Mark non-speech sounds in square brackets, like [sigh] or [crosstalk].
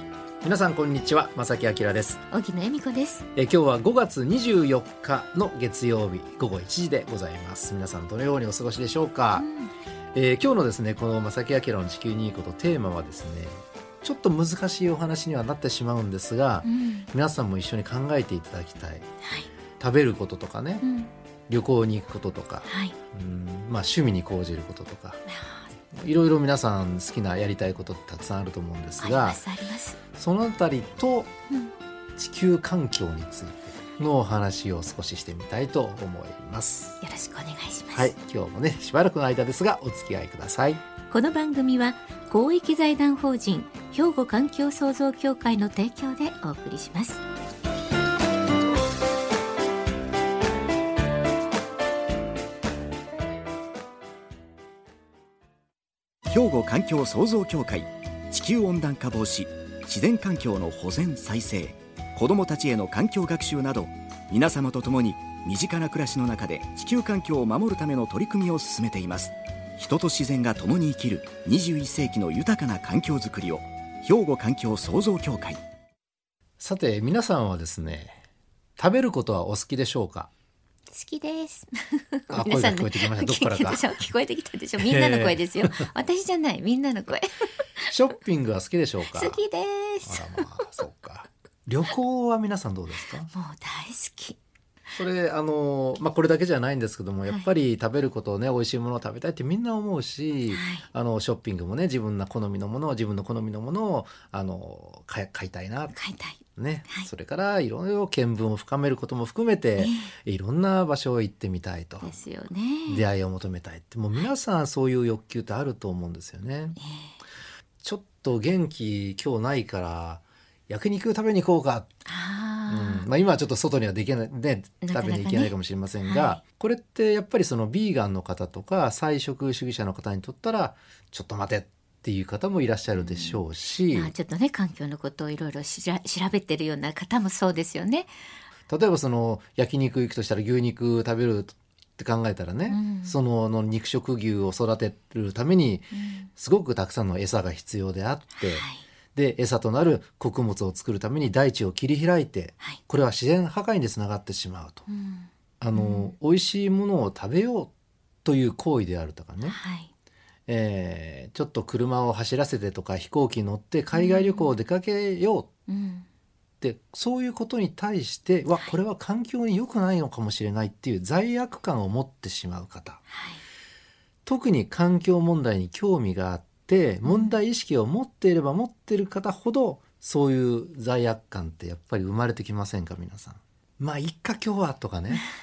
皆さんこんにちは正木明です荻野恵美子ですえ今日は5月24日の月曜日午後1時でございます皆さんどのようにお過ごしでしょうか、うんえー今日のですねこの正木明の地球にいいことテーマはですねちょっと難しいお話にはなってしまうんですが、うん皆さんも一緒に考えていただきたいはい食べることとかねうん旅行に行くこととかはいうんまあ趣味に講じることとかあいろいろ皆さん好きなやりたいことってたくさんあると思うんですーありがますありますそのあたりとうん地球環境についてのお話を少ししてみたいと思います。よろしくお願いします、はい、今日もねしばらくの間ですがお付き合いください。この番組は公益財団法人兵庫環境創造協会の提供でお送りします兵庫環境創造協会地球温暖化防止自然環境の保全再生子どもたちへの環境学習など皆様と共に身近な暮らしの中で地球環境を守るための取り組みを進めています人と自然が共に生きる21世紀の豊かな環境づくりを兵庫環境創造協会さて皆さんはですね食べることはお好きでしょうか。好きですあ [laughs] 声皆さがん聞こねえてきました。どこからか。聞こえてきたでしょみんなの声ですよ私じゃないみんなの声ショッピングは好きでしょうか。好きですあらまあそうか。旅行は皆さんどうですか。もう大好きそれあのまあこれだけじゃないんですけどもやっぱり食べることをね美味しいものを食べたいってみんな思うし、はいあのショッピングもね自分の好みのものを自分の好みのものをあの買い買いたいな買いたいね、はいそれからいろいろ見聞を深めることも含めて、いろんな場所を行ってみたいとですよね出会いを求めたいってもう皆さんそういう欲求ってあると思うんですよね。ちょっと元気今日ないから焼肉食べに行こうかあうんまあ、今はちょっと外にはできない、ね、なかなか食ねべに行けないかもしれませんがはこれってやっぱりそのビーガンの方とか菜食主義者の方にとったらちょっと待てっていう方もいらっしゃるでしょうし、あ、まあ、ちょっとね環境のことをいろいろしら調べてるような方もそうですよね例えばその焼肉行くとしたら牛肉食べるって考えたらね、うんそのあの肉食牛を育てるためにすごくたくさんの餌が必要であって、はいで餌となる穀物を作るために大地を切り開いてはいこれは自然破壊につながってしまうと。うんあの、美味しいものを食べようという行為であるとかね、はいえーちょっと車を走らせてとか飛行機に乗って海外旅行を出かけよううんって、そういうことに対してわこれは環境に良くないのかもしれないっていう罪悪感を持ってしまう方はい特に環境問題に興味があって問題意識を持っていれば持っている方ほどそういう罪悪感ってやっぱり生まれてきませんか皆さん。まあ、いっか今日はとか [laughs] ね